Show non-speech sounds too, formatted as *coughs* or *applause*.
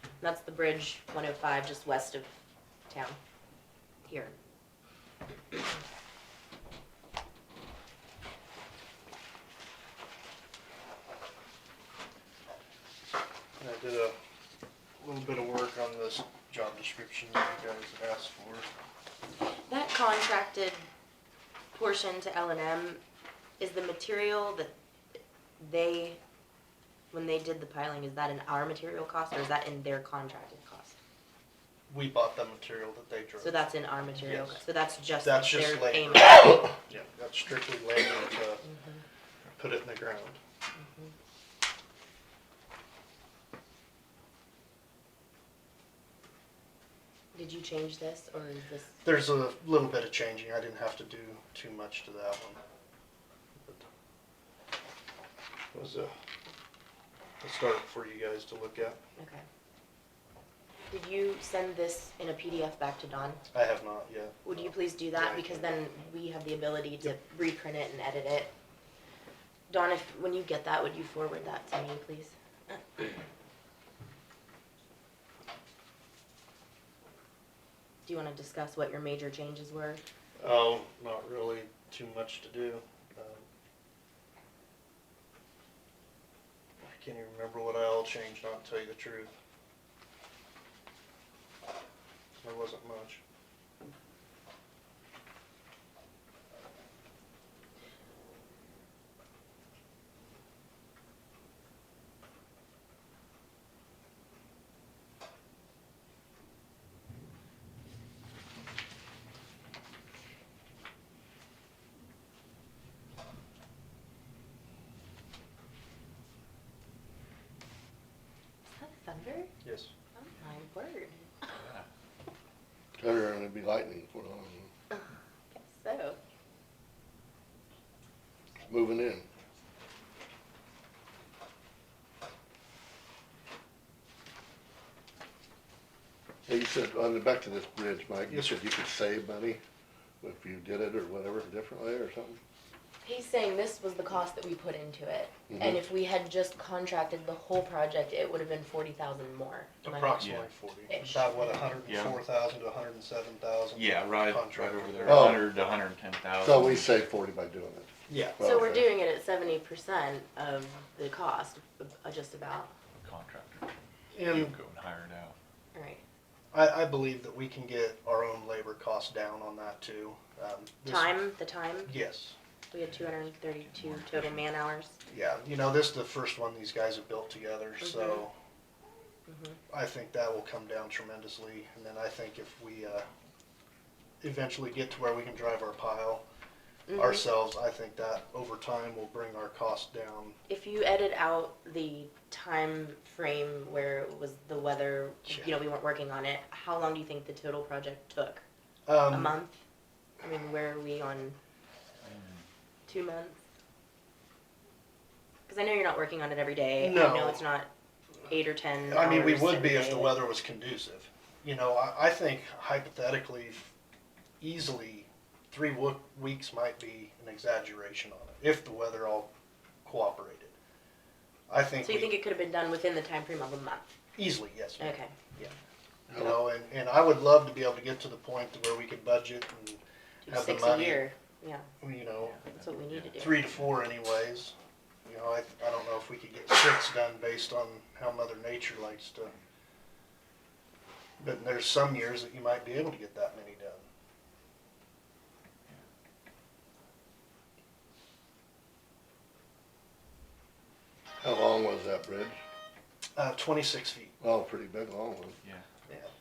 That's the bridge one oh five, just west of town, here. And I did a little bit of work on this job description that you guys asked for. That contracted portion to L and M is the material that they, when they did the piling, is that in our material cost or is that in their contracted cost? We bought the material that they drove. So that's in our material, Yes. so that's just their That's just payment. Mm-hmm. labor. *coughs* Yeah, that's strictly labor to put it in the ground. Did you change this or is this, There's a little bit of changing. I didn't have to do too much to that one. But it Was a, I started for you guys to look at. okay. Did you send this in a PDF back to Don? I have not yet. Would you please do Yeah, that, I because can. then we have the ability to reprint it and edit it. Dawn, if, when you get that, would you forward that to me, please? Do you wanna discuss what your major changes were? Oh, not really too much to do. Um, I can't even remember what I all changed, not to tell you the truth. There wasn't much. Is that thunder? Yes. Oh my *laughs* word. Turn around and it'd be lightning for long. Guess so. It's moving in. Hey, you said, on the, back to this bridge, Mike, you Yes, sir. said you could save money if you did it or whatever differently or something? He's saying this was the cost that we put into it, and Mhm. if we had just contracted the whole project, it would have been forty thousand more. Am I not- Approximately forty. Ish. About what, a hundred Yeah. and four thousand to a hundred and seven thousand? Yeah, right, right Contract. over there, Oh. hundred to hundred and ten thousand. So we saved forty by doing it. Yeah. So we're Okay. doing it at seventy percent of the cost, uh, just about, Contractor, you And go and hire it out. alright. I, I believe that we can get our own labor costs down on that too. Um, this- Time, the time, Yes. we had two hundred and thirty-two total man hours. Yeah, you know, this is the first one these guys have built together, Mm-hmm. so Mhm. I think that will come down tremendously. And then I think if we uh, eventually get to where we can drive our pile Mhm. ourselves, I think that over time will bring our costs down. If you edit out the time frame where it was the weather, you Yeah. know, we weren't working on it, how long do you think the total project took? A Um, month? I mean, where are we on two months? Because I know you're not working on it every day. I know No. it's not eight or ten. I mean, we hours would every be if day, the but- weather was conducive. You know, I, I think hypothetically, easily, three wo- weeks might be an exaggeration on it if the weather all cooperated. I think, So you we- think it could have been done within the time frame of a month? easily, yes. ma'am. Okay. You know, and, and I would love to be able to get to the point to where we could budget Do Have the six a money. year. Yeah, and, you know, that's what we need to do. three to four anyways. You know, I, I don't know if we could get six done based on how Mother Nature likes to. But there's some years that you might be able to get that many done. How long was that bridge? Uh, twenty-six feet. Oh, pretty big, long one.